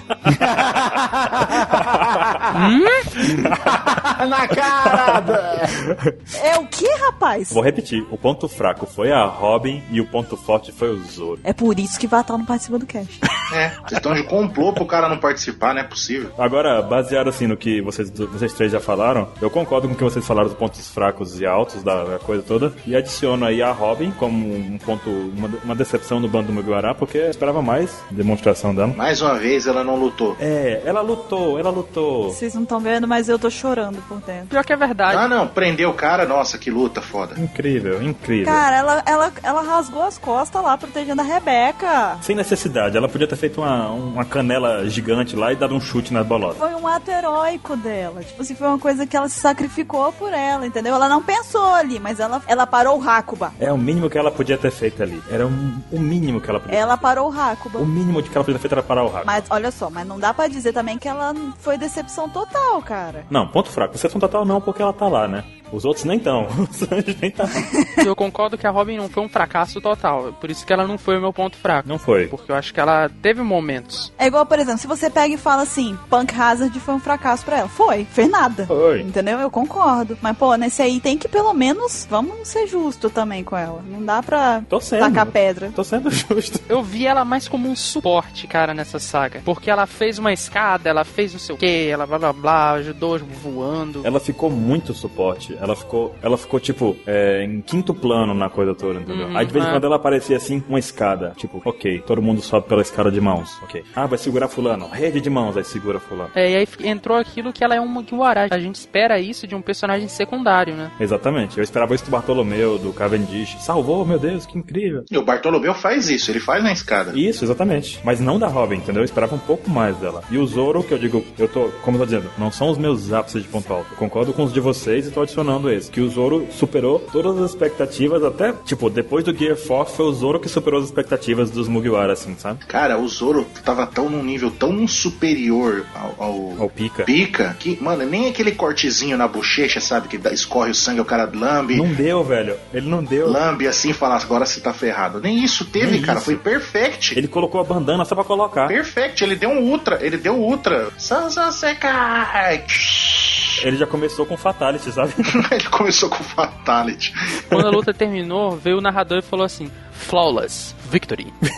Ah, Na cara! da- É o quê, rapaz? Vou repetir, o ponto fraco foi a Robin e o ponto forte foi o Zoro. É por isso que Vatal não participa do cast. É, vocês estão de complô pro cara não participar, não é possível. Agora, baseado assim no que vocês, vocês três já falaram, eu concordo com o que vocês falaram dos pontos fracos e altos da, da coisa toda, e adiciono aí a Robin como um ponto, uma, uma decepção do bando do Mugiwara, porque eu esperava mais demonstração dela. Mais uma vez ela não lutou. É, ela lutou, ela lutou. Vocês não estão vendo, mas eu tô chorando por dentro. Pior que é verdade. Ah, não, prendeu o cara, nossa, que luta foda. Incrível, incrível. Cara, ela, ela, ela rasgou as costas lá protegendo a Rebeca. Sem necessidade, ela podia ter feito uma, um, uma canela gigante lá e dado um chute na bolota. Foi um ato heróico dela. Tipo assim, foi uma coisa que ela se sacrificou por ela, entendeu? Ela não pensou ali, mas ela, ela parou o Hakuba. É o mínimo que ela podia ter feito ali. Era um- o mínimo que ela podia Ela ter parou o Hakuba. feito. O mínimo de que ela podia ter feito era parar o rato. Mas olha só, mas não dá pra dizer também que ela foi decepção total, cara. Não, ponto fraco. Exceção total não, porque ela tá lá, né? Os outros nem estão. Os anjos nem tá. Eu concordo que a Robin não foi um fracasso total. Por isso que ela não foi o meu ponto fraco. Não foi. Porque eu acho que ela teve momentos. É igual, por exemplo, se você pega e fala assim, Punk Hazard foi um fracasso pra ela. Foi, fez nada. Foi. Entendeu? Eu concordo. Mas, pô, nesse aí tem que pelo menos, vamos ser justo também com ela. Não dá pra Tô sendo. tacar pedra. Tô sendo justo. Eu vi ela mais como um suporte, cara, nessa saga. Porque ela fez uma escada, ela fez não sei o que, ela blá blá blá, ajudou voando. Ela ficou muito suporte. Ela, Ela ficou, ela ficou tipo, é, em quinto plano na coisa toda, entendeu? Uhum. Aí de vez em Ah. quando ela aparecia assim, uma escada. Tipo, ok, todo mundo sobe pela escada de mãos. Ok. Ah, vai segurar fulano. Rede de mãos, aí segura fulano. É, e aí f- entrou aquilo que ela é um Mugiwara. A gente espera isso de um personagem secundário, né? Exatamente. Eu esperava isso do Bartolomeu, do Cavendish. Salvou, meu Deus, que incrível. E o Bartolomeu faz isso, ele faz na escada. Isso, exatamente. Mas não da Robin, entendeu? Eu esperava um pouco mais dela. E o Zoro, que eu digo, eu tô, como eu tô dizendo, não são os meus ápices de ponto alto. Eu concordo com os de vocês e tô adicionando esse. Que o Zoro superou todas as expectativas, até, tipo, depois do Gear 4 foi o Zoro que superou as expectativas dos Mugiwara, assim, sabe? Cara, o Zoro tava tão num nível tão superior ao, ao, Pica. Pica que, mano, nem aquele cortezinho na bochecha, sabe? Que dá- escorre o sangue, o cara lambe. Não deu, velho. Ele não deu. Lambe assim e fala, agora você tá ferrado. Nem isso teve, Nem cara. isso. Foi perfect. Ele tá- colocou a bandana só pra colocar. Perfect, ele deu um ultra, ele deu um ultra. Sansa seca! Ele já começou com Fatality, sabe? ele começou com Fatality. Quando a luta terminou, veio o narrador e falou assim: Flawless Victory.